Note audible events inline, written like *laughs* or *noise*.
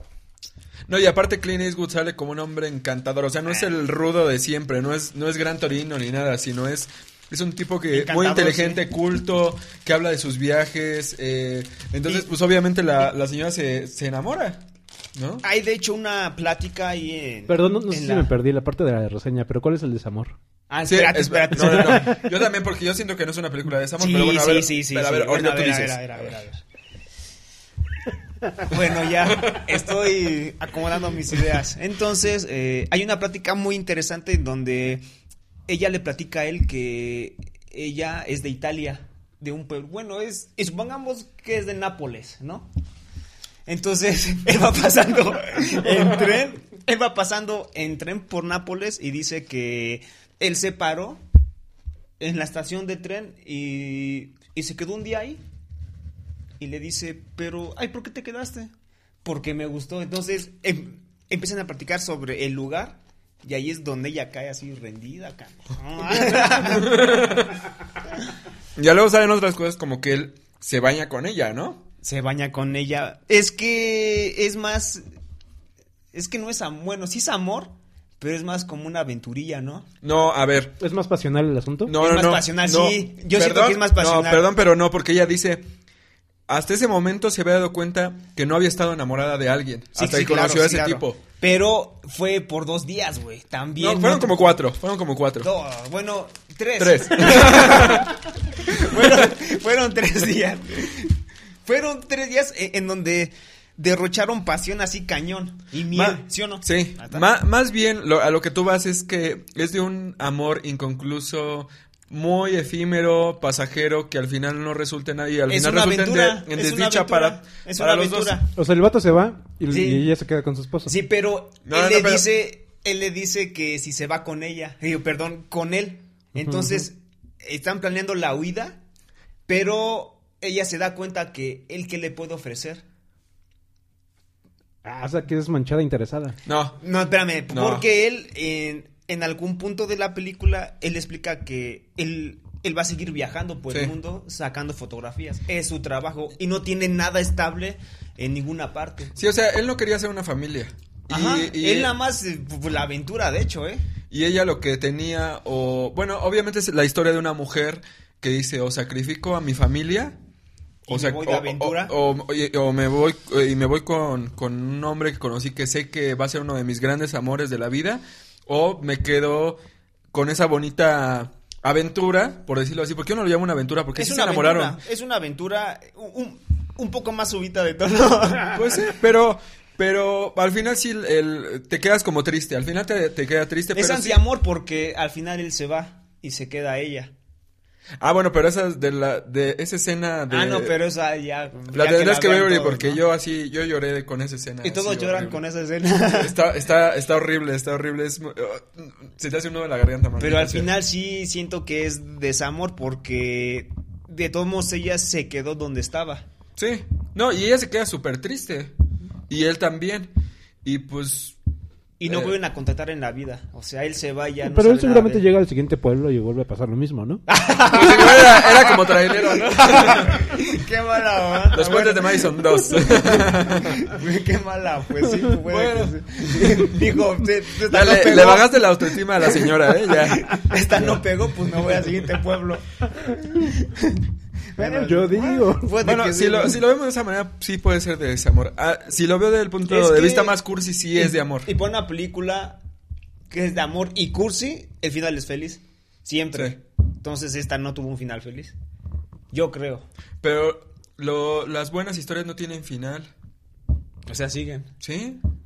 No, y aparte Clint Eastwood sale como un hombre encantador. O sea, no es el rudo de siempre, no es, no es gran torino ni nada, sino es... Es un tipo que muy Encantador, inteligente, culto, que habla de sus viajes. eh, entonces, Y- pues obviamente la, la señora se, se enamora, ¿no? Hay, de hecho, una plática ahí en. Perdón, no, no sé en si la- me perdí la parte de la reseña, pero ¿cuál es el desamor? Ah, Sí, espérate, es- espérate. no, no, no. Yo también, porque yo siento que no es una película de desamor, Sí, pero bueno, a ver, sí, sí, sí. pero a sí. ver, ahorita Bueno, a tú ver, a dices. ver, a ver, a ver. Bueno, *laughs* ya estoy acomodando mis ideas. Entonces, eh, hay una plática muy interesante en donde ella le platica a él que ella es de Italia, de un pueblo. Bueno, es, y supongamos que es de Nápoles, ¿no? Entonces, *laughs* él va pasando en tren, él va pasando en tren por Nápoles y dice que él se paró en la estación de tren y, y se quedó un día ahí. Y le dice, pero, ay, ¿por qué te quedaste? Porque me gustó. Entonces em- empiezan a platicar sobre el lugar y ahí es donde ella cae así rendida. acá. *laughs* Ya luego salen otras cosas como que él se baña con ella, ¿no? se baña con ella. Es que es más, es que no es amor, bueno, sí es amor, pero es más como una aventurilla, ¿no? No, a ver. ¿Es más pasional el asunto? No, Es no, más no, pasional, no. sí. Yo siento que es más pasional. No, perdón, pero no, porque ella dice. Hasta ese momento se había dado cuenta que no había estado enamorada de alguien. Sí, hasta sí, que conoció claro, a sí, ese claro. tipo. Pero fue por dos días, güey, también. no, fueron te- como cuatro. Fueron como cuatro. No, bueno, tres. *laughs* Tres. fueron, *laughs* fueron tres días. Fueron tres días e- en donde derrocharon pasión así cañón. Y miedo, Ma- ¿sí o no? Sí. Ahí está. Ma- más bien, lo- a lo que tú vas es que es de un amor inconcluso, muy efímero, pasajero, que al final no resulta en nada y al es final una resulta en, de- aventura. en es una desdicha aventura. para, es para una los dos. aventura. O sea, el vato se va y, Sí. y ella se queda con su esposo. Sí, pero No, él no, le pero- dice, él le dice que si se va con ella, digo, perdón, con él. Entonces, están planeando la huida, pero ella se da cuenta que él que le puede ofrecer. Ah, o sea, que es manchada interesada. No. No, espérame, No. porque él en, en algún punto de la película él explica que él él va a seguir viajando por Sí. el mundo sacando fotografías. Es su trabajo y no tiene nada estable en ninguna parte. Sí, o sea, él no quería hacer una familia. Y- Ajá, y- él nada más eh, fue la aventura, de hecho, ¿eh? Y ella lo que tenía, o bueno, obviamente es la historia de una mujer que dice, o sacrifico a mi familia, Y o, me sac- voy de o- aventura. o- o- oye, o me voy eh, y me voy con, con un hombre que conocí que sé que va a ser uno de mis grandes amores de la vida, o me quedo con esa bonita aventura, por decirlo así, ¿por qué yo no lo llamo una aventura? Porque es sí se una enamoraron. aventura, es una aventura un, un- un poco más subida de tono. Pues sí, pero pero al final sí el- el- te quedas como triste, al final te, te queda triste, *laughs* *laughs* pero es sí- antiamor porque al final él se va y se queda ella. Ah, bueno, pero esa de la de esa escena de ah, no, pero esa ya. La ya tendrás que, vean ver, Uri, todos, porque ¿no? yo así, yo lloré de- con esa escena. Y todos así, lloran horrible. con esa *laughs* escena. Está, está, está horrible, está horrible. es mu- oh, se te hace un nudo en la garganta, man. Pero al final sí siento que es desamor porque de todos modos ella se quedó donde estaba. Sí. No, y ella se queda súper triste. Y él también. Y pues. Y no Eh. vuelven a contratar en la vida. O sea, él se va y ya no pero él sabe nada seguramente de Ah. él. llega al siguiente pueblo y vuelve a pasar lo mismo, ¿no? pues, igual era, era como trailero, *laughs* ¿no? *laughs* Qué mala, onda. Los puentes de Madison 2. Güey, *laughs* Qué mala, pues sí, güey. Bueno. *laughs* Digo, te- te- esta Ya no le, pegó. le bajaste la autoestima a la señora, ¿eh? *laughs* Ya. Esta no pegó, pues me voy al siguiente pueblo. Bueno, yo digo. Puede Bueno, que si sí. lo, si lo vemos de esa manera, sí puede ser de desamor. Ah, si lo veo desde el punto Es de que- vista más cursi, sí es de amor. Y pon una película que es de amor y cursi, el final es feliz. Siempre. Sí. Entonces esta no tuvo un final feliz. Yo creo. Pero lo- las buenas historias no tienen final. O sea, siguen. ¿Sí?